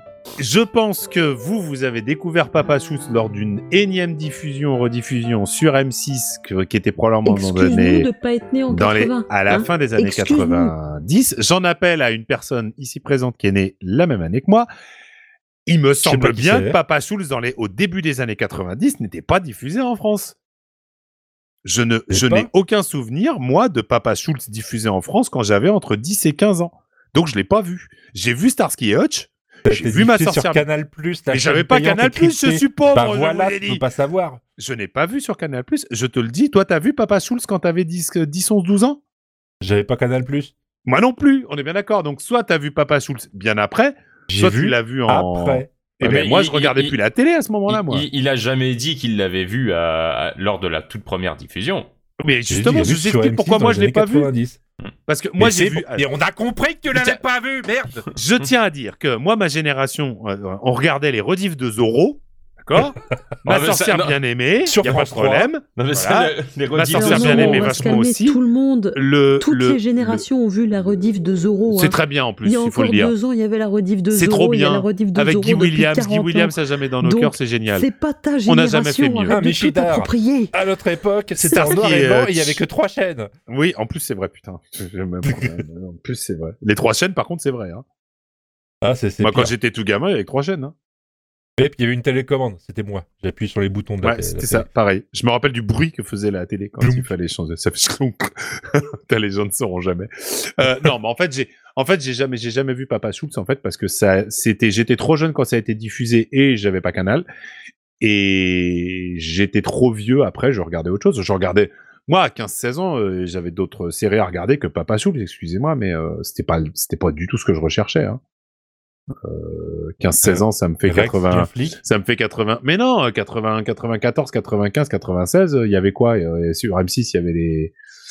je pense que vous, vous avez découvert Papa Schultz lors d'une énième diffusion, rediffusion sur M6, que- qui était probablement dans les Excuse-nous années- de pas être né en dans les- 80. à la hein. fin des années Excuse-nous. 90. J'en appelle à une personne ici présente qui est née la même année que moi. Il me sais semble pas qui bien c'est. que Papa Schultz, dans les, au début des années 90, n'était pas diffusé en France. Je ne, Et je pas n'ai aucun souvenir, moi, de Papa Schultz diffusé en France quand j'avais entre 10 et 15 ans. Donc, je l'ai pas vu. J'ai vu Starsky et Hutch. J'ai C'était vu ma diffusé sorcière. sur Canal Plus. Mais j'avais pas Canal+, je suis pauvre, Bah je voilà, vous l'ai tu dit. peux pas savoir. Je n'ai pas vu sur Canal+. Je te le dis, toi, t'as vu Papa Schultz quand t'avais 10, euh, 10, 11, 12 ans J'avais pas Canal Plus. Moi non plus, on est bien d'accord. Donc soit t'as vu Papa Schultz bien après, J'ai soit tu vu l'as vu en... après. Eh Ouais, ben, mais moi il- je regardais il- plus la télé à ce moment-là, il- moi. il, il a jamais dit qu'il l'avait vu à- à- lors de la toute première diffusion. Mais J'ai dit, justement, je j'ai vous vu sur explique M6 pourquoi dans moi les je l'ai années pas vu. 90. Parce que moi Mais j'ai c'est vu... bon. Et on a compris que tu Putain. l'avais pas vu, merde. Je tiens à dire que moi, ma génération, euh, on regardait les rediffs de Zorro, d'accord Ma Ah, mais ça- sorcière non. bien-aimée, Sur y a pas de France trois. problème. Non, mais Voilà. c'est le- les Ma rediffusions. euh, sorcière Alors bien non, aimée, on va se vachement calmer, aussi. Tout le monde, Le, toutes le- les générations ont vu la rediff de le- Zorro. C'est hein. très bien en plus, il y il, a faut encore le dire. deux ans, il y avait la rediff de C'est Zorro. trop Il y a bien. la rediff de Avec Zorro Guy depuis Williams, 40 Guy ans. Williams, ça jamais dans nos Donc, cœurs, c'est génial. C'est pas ta génération. On n'a jamais fait mieux. arrête Ah, de mais tout Chidar. t'approprier. À notre époque, c'était en Starsky noir et et blanc et il Hutch. y avait que trois chaînes. Oui, en plus c'est vrai, putain. en plus c'est vrai. Les trois chaînes, par contre, c'est vrai. hein. Ah, c'est c'est Moi, quand pire. j'étais tout gamin, il y avait trois chaînes. hein. Et puis il y avait une télécommande, c'était moi. J'appuie sur les boutons de la Ouais, télé- c'était Bah, la ça, télé. pareil. Je me rappelle du bruit que faisait la télé quand Bloum. il fallait changer. Ça fait chloum. Putain, les gens ne sauront jamais. Euh, non, mais en fait, j'ai, en fait, j'ai jamais, j'ai jamais vu Papa Schultz en fait parce que ça, c'était, j'étais trop jeune quand ça a été diffusé et j'avais pas Canal et j'étais trop vieux après. Je regardais autre chose. Je regardais. Moi, à 15-16 ans, euh, j'avais d'autres séries à regarder que Papa Schultz, excusez-moi, mais euh, c'était pas, c'était pas du tout ce que je recherchais. hein. euh, 15-16 ans, ça me fait Rex, qui est 80. un flic. Ça me fait 80. Mais non, euh, 80, 94, 95, 96, euh, il y avait quoi Euh, Sur M6, il y avait les,